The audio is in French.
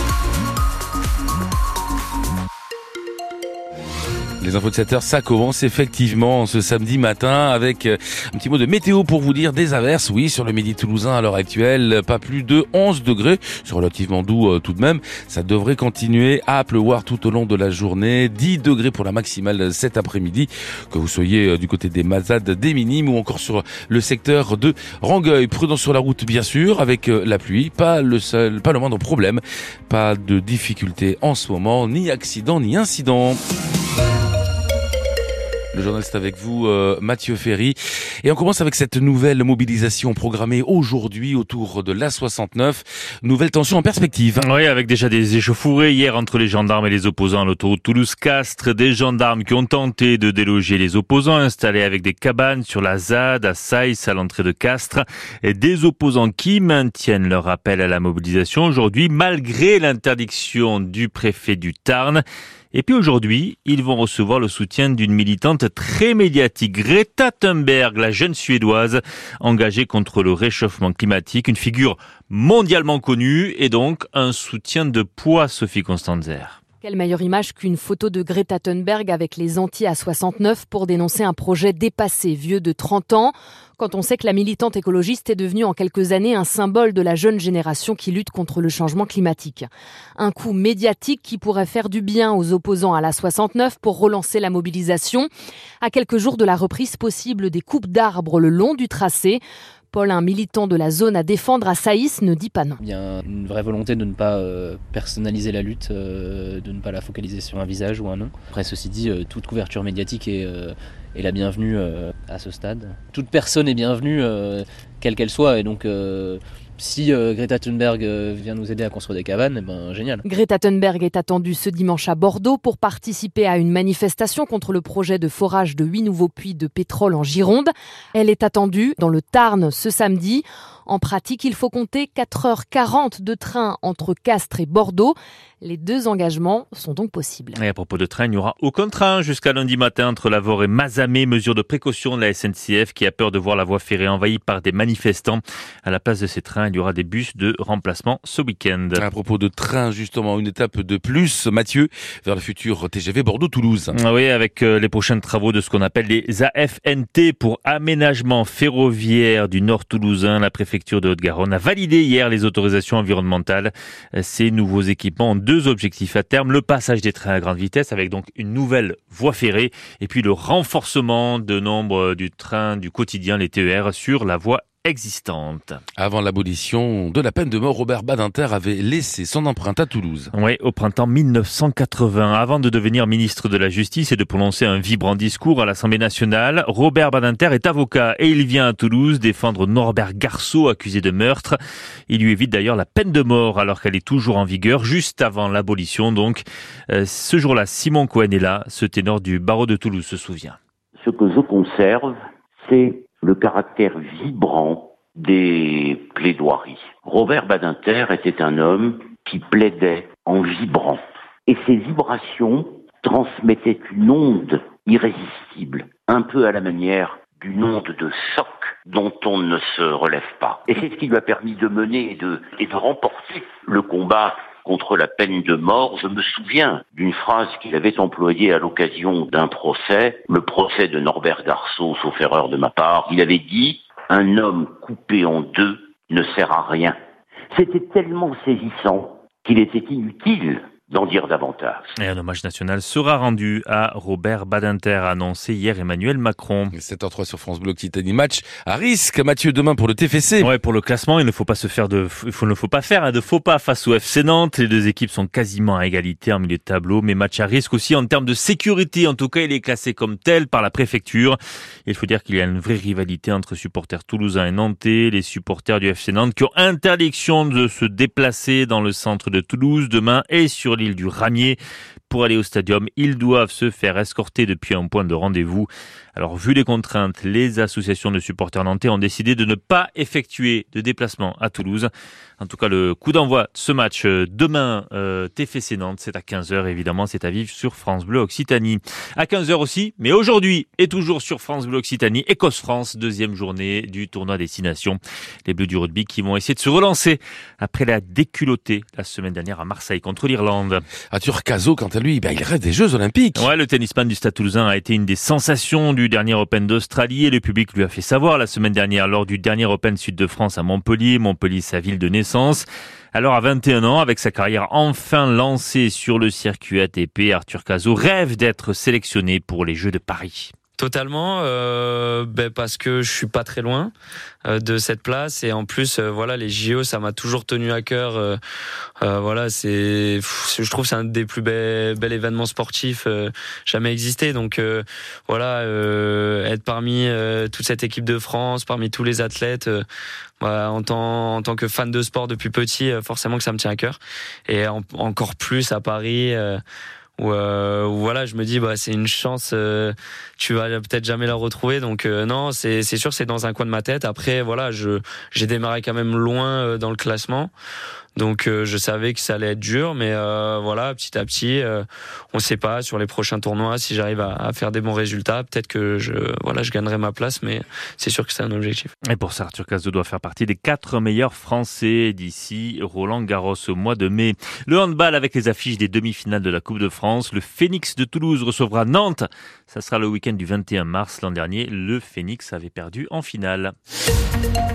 Les infos de 7 heures, ça commence effectivement ce samedi matin avec euh, un petit mot de météo pour vous dire des averses. Oui, sur le midi toulousain à l'heure actuelle, pas plus de 11 degrés. C'est relativement doux euh, tout de même. Ça devrait continuer à pleuvoir tout au long de la journée. 10 degrés pour la maximale cet après-midi. Que vous soyez euh, du côté des Mazades, des Minimes ou encore sur le secteur de Rangueil. Prudent sur la route, bien sûr, avec la pluie. Pas le seul, pas le moindre problème. Pas de difficulté en ce moment, ni accident, ni incident. Le journaliste avec vous, euh, Mathieu Ferry. Et on commence avec cette nouvelle mobilisation programmée aujourd'hui autour de l'A69. Nouvelle tension en perspective. Oui, avec déjà des échauffourées hier entre les gendarmes et les opposants à l'autoroute Toulouse-Castres. Des gendarmes qui ont tenté de déloger les opposants installés avec des cabanes sur la ZAD à Saïs à l'entrée de Castres. Et des opposants qui maintiennent leur appel à la mobilisation aujourd'hui malgré l'interdiction du préfet du Tarn. Et puis aujourd'hui, ils vont recevoir le soutien d'une militante très médiatique, Greta Thunberg, la jeune Suédoise engagée contre le réchauffement climatique, une figure mondialement connue et donc un soutien de poids, Sophie Constanzer. Quelle meilleure image qu'une photo de Greta Thunberg avec les anti-A69 pour dénoncer un projet dépassé, vieux de 30 ans quand on sait que la militante écologiste est devenue en quelques années un symbole de la jeune génération qui lutte contre le changement climatique. Un coup médiatique qui pourrait faire du bien aux opposants à la 69 pour relancer la mobilisation. À quelques jours de la reprise possible des coupes d'arbres le long du tracé, Paul, un militant de la zone à défendre à Saïs, ne dit pas non. Il y a une vraie volonté de ne pas euh, personnaliser la lutte, euh, de ne pas la focaliser sur un visage ou un nom. Après, ceci dit, euh, toute couverture médiatique est, est la bienvenue à ce stade. Toute personne est bienvenue, quelle qu'elle soit, et donc si euh, Greta Thunberg euh, vient nous aider à construire des cabanes, eh ben, génial. Greta Thunberg est attendue ce dimanche à Bordeaux pour participer à une manifestation contre le projet de forage de huit nouveaux puits de pétrole en Gironde. Elle est attendue dans le Tarn ce samedi. En pratique, il faut compter 4h40 de train entre Castres et Bordeaux. Les deux engagements sont donc possibles. Et à propos de train, il n'y aura aucun train jusqu'à lundi matin entre Lavore et Mazamé. Mesure de précaution de la SNCF qui a peur de voir la voie ferrée envahie par des manifestants. À la place de ces trains, il y aura des bus de remplacement ce week-end. À propos de train, justement, une étape de plus, Mathieu, vers le futur TGV Bordeaux-Toulouse. Ah oui, avec euh, les prochains travaux de ce qu'on appelle les AFNT pour aménagement ferroviaire du Nord toulousain. La préfecture de Haute-Garonne a validé hier les autorisations environnementales. Ces nouveaux équipements ont deux objectifs à terme. Le passage des trains à grande vitesse avec donc une nouvelle voie ferrée et puis le renforcement de nombre du train du quotidien, les TER, sur la voie existante. Avant l'abolition de la peine de mort, Robert Badinter avait laissé son empreinte à Toulouse. Oui, au printemps 1980. Avant de devenir ministre de la Justice et de prononcer un vibrant discours à l'Assemblée nationale, Robert Badinter est avocat et il vient à Toulouse défendre Norbert Garceau, accusé de meurtre. Il lui évite d'ailleurs la peine de mort alors qu'elle est toujours en vigueur, juste avant l'abolition. Donc, euh, ce jour-là, Simon Cohen est là, ce ténor du barreau de Toulouse se souvient. Ce que je conserve, c'est le caractère vibrant des plaidoiries. Robert Badinter était un homme qui plaidait en vibrant. Et ces vibrations transmettaient une onde irrésistible, un peu à la manière d'une onde de choc dont on ne se relève pas. Et c'est ce qui lui a permis de mener et de remporter le combat contre la peine de mort, je me souviens d'une phrase qu'il avait employée à l'occasion d'un procès, le procès de Norbert Garceau, sauf erreur de ma part. Il avait dit Un homme coupé en deux ne sert à rien. C'était tellement saisissant qu'il était inutile d'en dire davantage. Et un hommage national sera rendu à Robert Badinter, annoncé hier Emmanuel Macron. 7h03 sur France Bleu Occitanie match à risque. Mathieu, demain pour le TFC. Ouais, pour le classement, il ne faut pas se faire de, il ne faut pas faire hein, de faux pas face au FC Nantes. Les deux équipes sont quasiment à égalité en milieu de tableau, mais match à risque aussi en termes de sécurité. En tout cas, il est classé comme tel par la préfecture. Il faut dire qu'il y a une vraie rivalité entre supporters toulousains et nantais. Les supporters du FC Nantes qui ont interdiction de se déplacer dans le centre de Toulouse demain et sur l'île du Ramier. Pour aller au stadium. Ils doivent se faire escorter depuis un point de rendez-vous. Alors, vu les contraintes, les associations de supporters nantais ont décidé de ne pas effectuer de déplacement à Toulouse. En tout cas, le coup d'envoi de ce match euh, demain, euh, TFC Nantes, c'est à 15h évidemment, c'est à vivre sur France Bleu Occitanie. À 15h aussi, mais aujourd'hui et toujours sur France Bleu Occitanie, Écosse-France, deuxième journée du tournoi Destination. Les Bleus du rugby qui vont essayer de se relancer après la déculottée la semaine dernière à Marseille contre l'Irlande. Arthur Cazot, quant lui, bah, il reste des Jeux Olympiques. Ouais, le tennisman du Stade Toulousain a été une des sensations du dernier Open d'Australie et le public lui a fait savoir la semaine dernière lors du dernier Open Sud de France à Montpellier, Montpellier sa ville de naissance. Alors à 21 ans, avec sa carrière enfin lancée sur le circuit ATP, Arthur Cazot rêve d'être sélectionné pour les Jeux de Paris. Totalement, euh, ben parce que je suis pas très loin euh, de cette place et en plus, euh, voilà, les JO, ça m'a toujours tenu à cœur. Euh, euh, voilà, c'est, je trouve, c'est un des plus bels, bels événements sportifs jamais existé. Donc voilà, être parmi toute cette équipe de France, parmi tous les athlètes, voilà, en tant en tant que fan de sport depuis petit, forcément que ça me tient à cœur et encore plus à Paris où, euh, voilà je me dis bah c'est une chance euh, tu vas peut-être jamais la retrouver. Donc euh, non c'est c'est sûr c'est dans un coin de ma tête. Après voilà je j'ai démarré quand même loin euh, dans le classement donc euh, je savais que ça allait être dur, mais euh, voilà, petit à petit, euh, on ne sait pas sur les prochains tournois si j'arrive à, à, faire des bons résultats, peut-être que je voilà, je gagnerai ma place, mais c'est sûr que c'est un objectif. Et pour ça, Arthur Cazot doit faire partie des quatre meilleurs Français d'ici Roland Garros au mois de mai. Le handball avec les affiches des demi-finales de la Coupe de France. Le Phoenix de Toulouse recevra Nantes. Ça sera le week-end du 21 mars. L'an dernier, le Phoenix avait perdu en finale.